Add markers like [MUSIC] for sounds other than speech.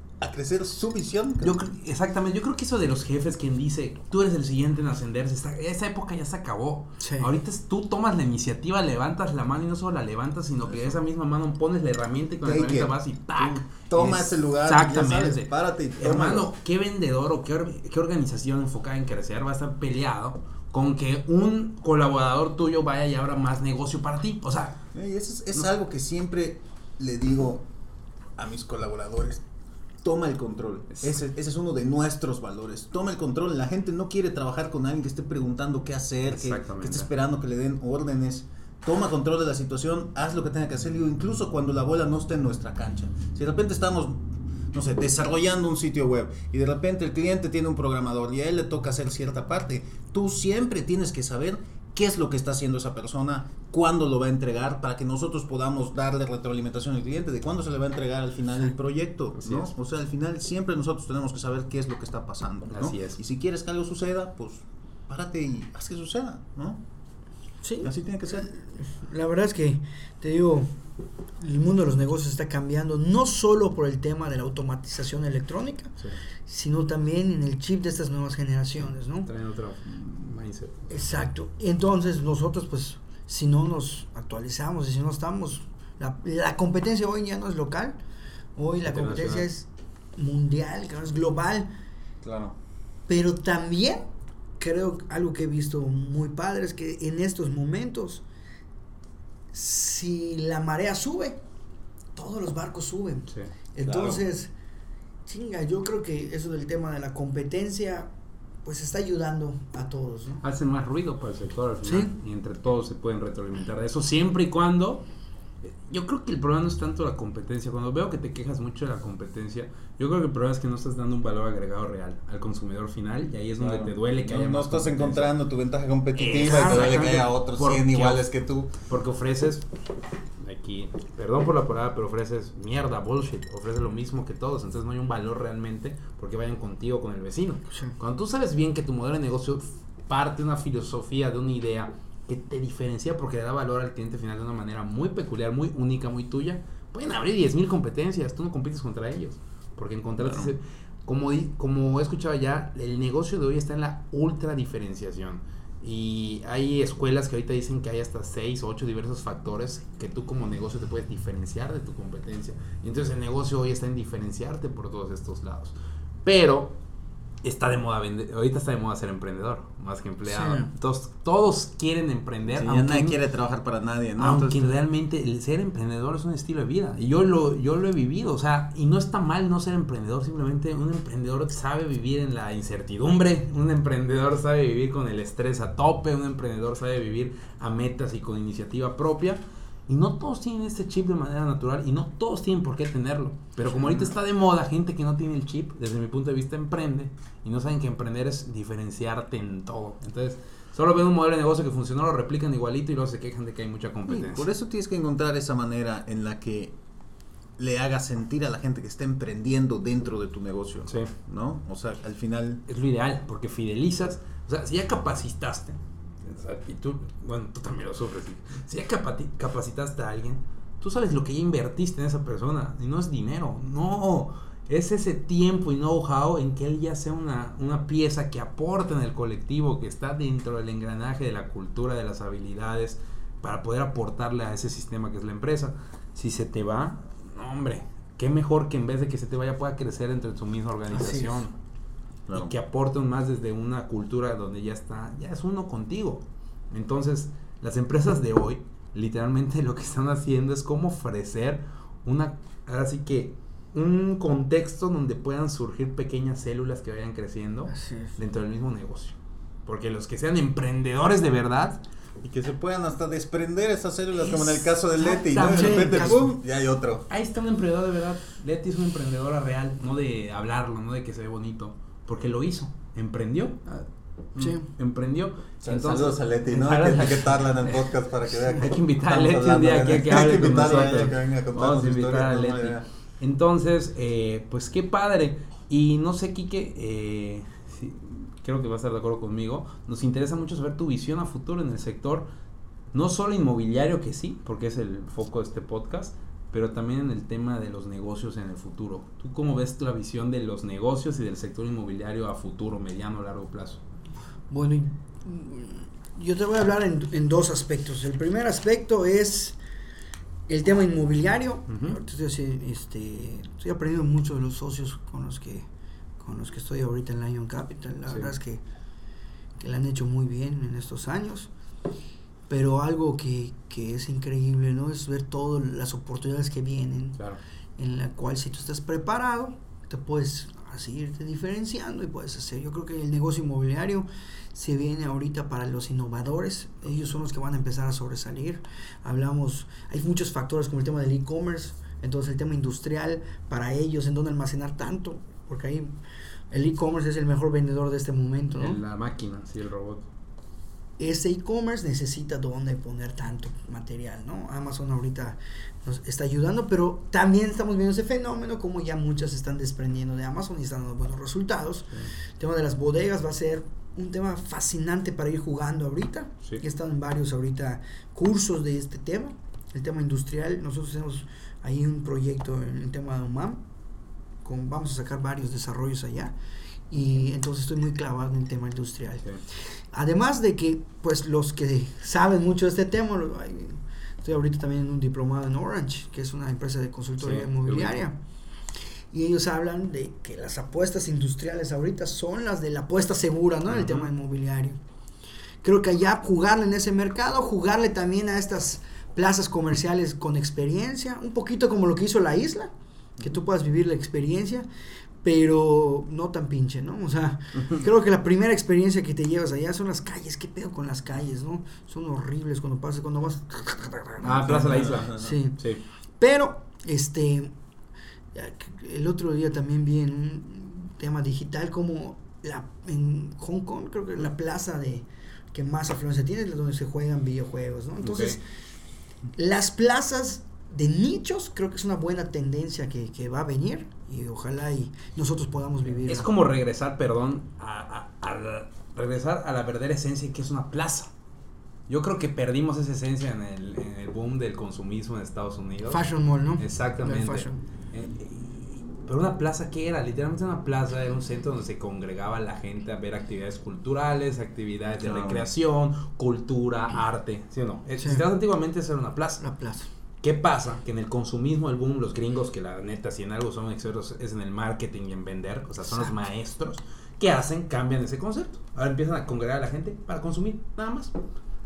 a crecer su visión. Yo exactamente, yo creo que eso de los jefes quien dice, tú eres el siguiente en ascenderse, está- esa época ya se acabó. Sí. Ahorita es, tú tomas la iniciativa, levantas la mano y no solo la levantas, sino que esa misma mano pones la herramienta y con la herramienta it. vas y ¡tac! Toma Es- ese lugar, ya Exactamente. sabes, párate y. Hermano, qué vendedor o qué, or- qué organización enfocada en crecer va a estar peleado con que un colaborador tuyo vaya y abra más negocio para ti. O sea, Y eso es, es algo que siempre le digo a mis colaboradores. Toma el control. Es- Ese, ese es uno de nuestros valores. Toma el control. La gente no quiere trabajar con alguien que esté preguntando qué hacer, que, esté esperando que le den órdenes. Toma control de la situación, haz lo que tenga que hacer, incluso cuando la bola no esté en nuestra cancha. Si de repente estamos, no sé, desarrollando un sitio web y de repente el cliente tiene un programador y a él le toca hacer cierta parte, tú siempre tienes que saber qué es lo que está haciendo esa persona, cuándo lo va a entregar, para que nosotros podamos darle retroalimentación al cliente de cuándo se le va a entregar al final el proyecto, Así ¿no? es. O sea, al final siempre nosotros tenemos que saber qué es lo que está pasando, ¿no? Así es. Y si quieres que algo suceda, pues párate y haz que suceda, ¿no? Sí, así tiene que ser. la verdad es que, te digo, el mundo de los negocios está cambiando, no solo por el tema de la automatización electrónica, sino también en el chip de estas nuevas generaciones, ¿no? traen otro mindset. Exacto. Entonces nosotros, pues, si no nos actualizamos y si no estamos, la, la competencia hoy ya no es local, hoy la competencia es mundial, es global, Claro. pero también creo algo que he visto muy padre es que en estos momentos, si la marea sube, todos los barcos suben. Sí. Entonces, chinga, yo creo que eso del tema de la competencia, pues está ayudando a todos, ¿no? hacen más ruido para el sector al final Sí. y entre todos se pueden retroalimentar de eso siempre y cuando yo creo que el problema no es tanto la competencia cuando veo que te quejas mucho de la competencia yo creo que el problema es que no estás dando un valor agregado real al consumidor final y ahí es donde Claro. te duele que no, haya no más estás encontrando tu ventaja competitiva y te duele que haya otros Porque 100 iguales que tú. porque ofreces aquí perdón por la palabra pero ofreces mierda bullshit ofreces lo mismo que todos entonces no hay un valor realmente porque vayan contigo con el vecino Sí. cuando tú sabes bien que tu modelo de negocio parte de una filosofía, de una idea que te diferencia porque le da valor al cliente final de una manera muy peculiar, muy única, muy tuya, pueden abrir 10.000 competencias, tú no compites contra ellos. Porque encontraste Claro. ese- como, como he escuchado ya, el negocio de hoy está en la ultra diferenciación. Y hay escuelas que ahorita dicen que hay hasta 6 o 8 diversos factores que tú como negocio te puedes diferenciar de tu competencia. Y entonces el negocio hoy está en diferenciarte por todos estos lados. Pero está de moda vender, ahorita está de moda ser emprendedor, más que empleado. Sí. Todos, todos quieren emprender, Sí, aunque, nadie quiere trabajar para nadie, ¿no? aunque Entonces, realmente el ser emprendedor es un estilo de vida. Y yo lo, yo lo he vivido, o sea, y no está mal no ser emprendedor, simplemente un emprendedor sabe vivir en la incertidumbre, un emprendedor sabe vivir con el estrés a tope, un emprendedor sabe vivir a metas y con iniciativa propia. Y no todos tienen este chip de manera natural y no todos tienen por qué tenerlo. Pero como ahorita está de moda, gente que no tiene el chip, desde mi punto de vista, emprende. Y no saben que emprender es diferenciarte en todo. Entonces, solo ven un modelo de negocio que funcionó, lo replican igualito y luego se quejan de que hay mucha competencia. Por eso tienes que encontrar esa manera en la que le hagas sentir a la gente que está emprendiendo dentro de tu negocio. Sí. ¿No? O sea, al final. Es lo ideal, porque fidelizas. O sea, si ya capacitaste, o sea, y tú, bueno, tú también lo sufres. Si ya capacitaste a alguien, tú sabes lo que ya invertiste en esa persona. Y no es dinero, no. Es ese tiempo y know-how en que él ya sea una, una pieza que aporta en el colectivo, que está dentro del engranaje de la cultura, de las habilidades, para poder aportarle a ese sistema que es la empresa. Si se te va, no, hombre, qué mejor que en vez de que se te vaya pueda crecer entre tu misma organización Claro. y que aporten más desde una cultura donde ya está, ya es uno contigo. Entonces, las empresas de hoy, literalmente [LAUGHS] lo que están haciendo es como ofrecer una, ahora sí que, un contexto donde puedan surgir pequeñas células que vayan creciendo Así dentro del mismo negocio. Porque los que sean emprendedores de verdad, Y que se puedan hasta desprender esas células, como en el caso de Leti, ¿no? De repente, ¡pum! Ya hay otro. ahí está un emprendedor de verdad. Leti es una emprendedora real, no de hablarlo, no de que se ve bonito, porque lo hizo, emprendió. Ah, Sí. Emprendió. Saludos a Leti, ¿no? Hay que a- etiquetarla en el podcast para que vea [LAUGHS] Hay que invitar a Leti un día aquí a que hable Hay que [LAUGHS] con invitarla a ella que venga a contarnos Vamos invitar a no, Leti. Entonces, eh, pues qué padre. Y no sé, Quique, eh, si- creo que vas a estar de acuerdo conmigo. Nos interesa mucho saber tu visión a futuro en el sector, no solo inmobiliario, que sí, porque es el foco de este podcast, pero también en el tema de los negocios en el futuro. ¿Tú cómo ves la visión de los negocios y del sector inmobiliario a futuro, mediano o largo plazo? Bueno, mm, yo te voy a hablar en, en dos aspectos. El primer aspecto es el tema inmobiliario. Ujú. Ahorita estoy, este, estoy aprendiendo mucho de los socios con los que con los que estoy ahorita en Lion Capital. La Sí. verdad es que, que la han hecho muy bien en estos años. Pero algo que, que es increíble, ¿no? Es ver todas las oportunidades que vienen Claro. en la cual si tú estás preparado, te puedes así irte diferenciando y puedes hacer. Yo creo que el negocio inmobiliario se viene ahorita para los innovadores, ellos son los que van a empezar a sobresalir. Hablamos, hay muchos factores como el tema del e-commerce, entonces el tema industrial para ellos, en dónde almacenar tanto, porque ahí el e-commerce es el mejor vendedor de este momento, ¿no? La máquina, sí, el robot. Ese e-commerce necesita dónde poner tanto material, ¿no? Amazon ahorita nos está ayudando, pero también estamos viendo ese fenómeno como ya muchas se están desprendiendo de Amazon y están dando buenos resultados. El tema de las bodegas va a ser un tema fascinante para ir jugando ahorita. Sí. Ya están varios ahorita cursos de este tema. El tema industrial, nosotros tenemos ahí un proyecto en el tema de UMAM, con, vamos a sacar varios desarrollos allá. Y entonces estoy muy clavado en el tema industrial. Sí. Además de que, pues, los que saben mucho de este tema, estoy ahorita también en un diplomado en Orange, que es una empresa de consultoría Sí, inmobiliaria. Y ellos hablan de que las apuestas industriales ahorita son las de la apuesta segura, ¿no? En el tema inmobiliario. Creo que allá jugarle en ese mercado, jugarle también a estas plazas comerciales con experiencia, un poquito como lo que hizo la isla, que tú puedas vivir la experiencia, pero no tan pinche, ¿no? O sea, creo que la primera experiencia que te llevas allá son las calles, ¿qué pedo con las calles, no? Son horribles cuando pasas, cuando vas... Ah, Plaza La Isla. Sí. Sí. Pero, este, el otro día también vi en un tema digital como la, en Hong Kong, creo que la plaza de que más afluencia tiene es donde se juegan videojuegos, ¿no? Entonces, las plazas de nichos creo que es una buena tendencia que, que va a venir y ojalá y nosotros podamos vivir. Es como regresar, perdón, a, a- a la- regresar a la verdadera esencia que es una plaza. Yo creo que perdimos esa esencia en el, en el boom del consumismo en Estados Unidos. Fashion Mall, ¿no? Exactamente. Eh, pero una plaza, ¿qué era? Literalmente una plaza era un centro donde se congregaba la gente a ver actividades culturales, actividades de Claro. recreación, cultura, arte. ¿Sí o no? Sí. Antiguamente, eso era una plaza. La plaza. ¿Qué pasa? Que en el consumismo, el boom, los gringos, que la neta, si en algo son expertos, es en el marketing y en vender, o sea, son los maestros, ¿qué hacen? Cambian ese concepto. Ahora empiezan a congregar a la gente para consumir, nada más.